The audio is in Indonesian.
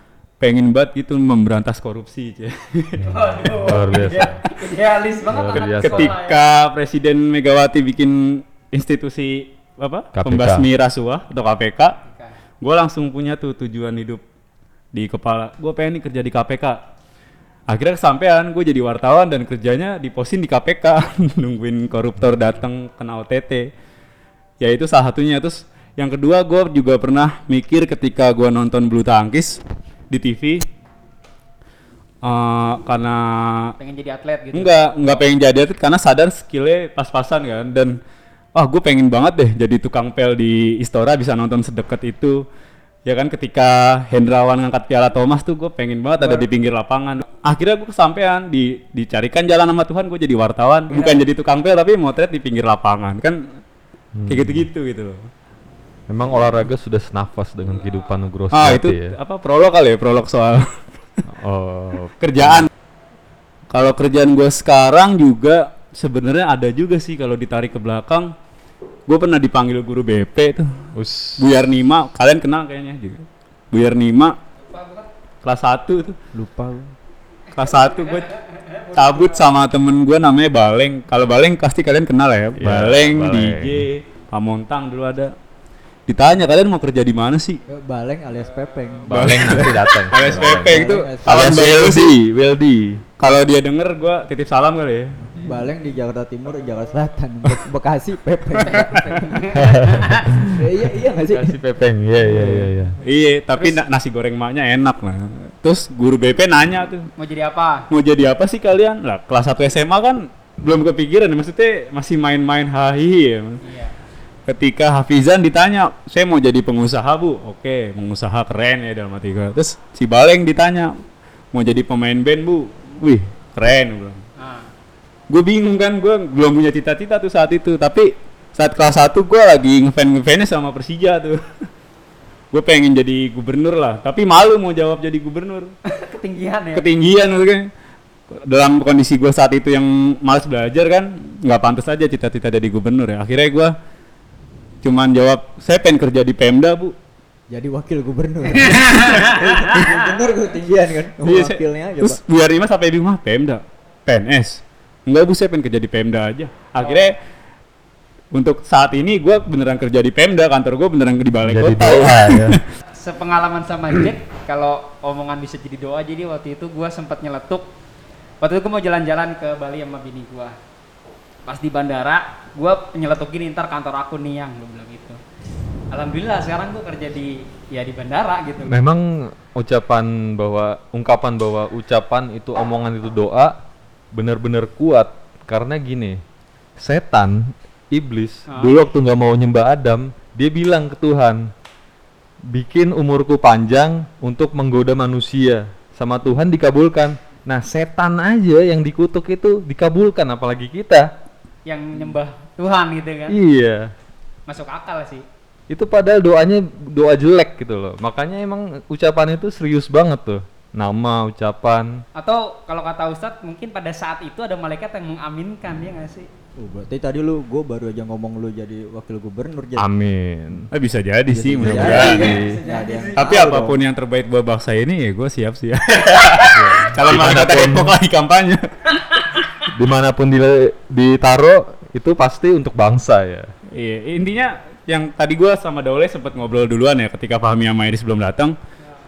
pengen banget gitu memberantas korupsi cuy. Luar biasa. Idealis banget Luar anak biasa. sekolah ya. ketika Presiden Megawati bikin institusi apa KPK. pembasmi rasuah atau KPK, gue langsung punya tuh tujuan hidup di kepala. Gue pengen nih kerja di KPK. Akhirnya kesampaian, gue jadi wartawan dan kerjanya di posin di KPK, nungguin koruptor datang kena OTT. Ya itu salah satunya. Terus yang kedua gue juga pernah mikir ketika gue nonton bulu tangkis di TV, eh, karena Pengen jadi atlet gitu. Enggak, enggak pengen jadi atlet karena sadar skillnya pas-pasan kan dan wah gue pengen banget deh jadi tukang pel di Istora bisa nonton sedekat itu. Ya kan ketika Hendrawan ngangkat piala Thomas tuh gue pengen banget ada di pinggir lapangan. Akhirnya gue kesampean di dicarikan jalan sama Tuhan gue jadi wartawan, bukan jadi tukang pel tapi motret di pinggir lapangan. Kan kayak gitu-gitu gitu loh. Memang olahraga sudah senafas dengan kehidupan Nugroho Sejati Ah, itu ya. apa prolog kali ya, prolog soal Oh, kerjaan kalau kerjaan gue sekarang juga sebenarnya ada juga sih kalau ditarik ke belakang gue pernah dipanggil guru BP tuh us. Bu Yarnima kalian kenal kayaknya juga Bu Yarnima kelas 1 tuh lupa kelas 1 gue cabut sama temen gue namanya Baleng kalau Baleng pasti kalian kenal ya Baleng, Baleng. DJ Pamontang dulu ada ditanya kalian mau kerja di mana sih baleng alias pepeng Baleng nanti datang. alias PP itu Alias Alan Baleng Weldy, gitu, sih. Weldy. kalau dia denger gue titip salam kali ya Baleng di Jakarta Timur, Jakarta Selatan, Be- Bekasi, Pepe. Ya, iya iya nggak sih? Kasih pepeng. Iya, iya, iya, iya. Iya, tapi na- nasi goreng maknya enak lah. Terus guru BP nanya tuh, Mau jadi apa? mau jadi apa sih kalian? Lah, kelas 1 SMA kan belum kepikiran, maksudnya masih main-main hahi ya. Iya. ketika Hafizan ditanya saya mau jadi pengusaha bu oke pengusaha keren ya dalam hati gue terus si Baleng ditanya mau jadi pemain band bu wih keren gue Ah. gue bingung kan gue belum punya cita-cita tuh saat itu tapi saat kelas 1 gue lagi ngefans ngefansnya sama Persija tuh gue pengen jadi gubernur lah tapi malu mau jawab jadi gubernur Ketinggian ya. ketinggian maksudnya dalam kondisi gue saat itu yang malas belajar kan nggak pantas aja cita-cita jadi gubernur ya akhirnya gue cuman jawab saya pengen kerja di Pemda bu Jadi wakil gubernur. gubernur ketinggian kan. Iya, saya- Wakilnya aja, terus Pak. Bu Yarima sampai di rumah Pemda PNS enggak bu saya pengen kerja di Pemda aja akhirnya Oh. untuk saat ini gue beneran kerja di Pemda kantor gue beneran di balai Jadi kota doa ya. Sepengalaman sama Jack, kalau omongan bisa jadi doa, jadi waktu itu gua sempat nyeletuk. Waktu itu gua mau jalan-jalan ke Bali sama bini gua. Pas di bandara, gua nyeletukin ntar kantor aku nih yang gua bilang gitu. Alhamdulillah sekarang gua kerja di ya di bandara gitu. Memang ucapan bahwa ungkapan bahwa ucapan itu omongan itu doa benar-benar kuat karena gini setan iblis Ah. dulu waktu nggak mau nyembah Adam dia bilang ke Tuhan bikin umurku panjang untuk menggoda manusia sama Tuhan dikabulkan nah setan aja yang dikutuk itu dikabulkan apalagi kita Yang nyembah Tuhan gitu kan. iya Masuk akal sih. itu padahal doanya doa jelek gitu loh makanya emang ucapan itu serius banget tuh nama ucapan Atau kalau kata Ustadz mungkin pada saat itu ada malaikat yang mengaminkan ya nggak sih? Oh, berarti tadi lu gue baru aja ngomong lu jadi wakil gubernur jadi. amin Iya, Eh, bisa jadi sih Jadi- Iya. mudah-mudahan jadi- ya. Nggak ada yang tapi tahu apapun dong. yang terbaik buat bangsa ini ya gue siap sih kalau malah kata Dimanapun. Depok lagi kampanye dimanapun dile- ditaro itu pasti untuk bangsa ya Iya, intinya yang tadi gua sama Daule sempat ngobrol duluan ya ketika Fahmi sama Iris belum datang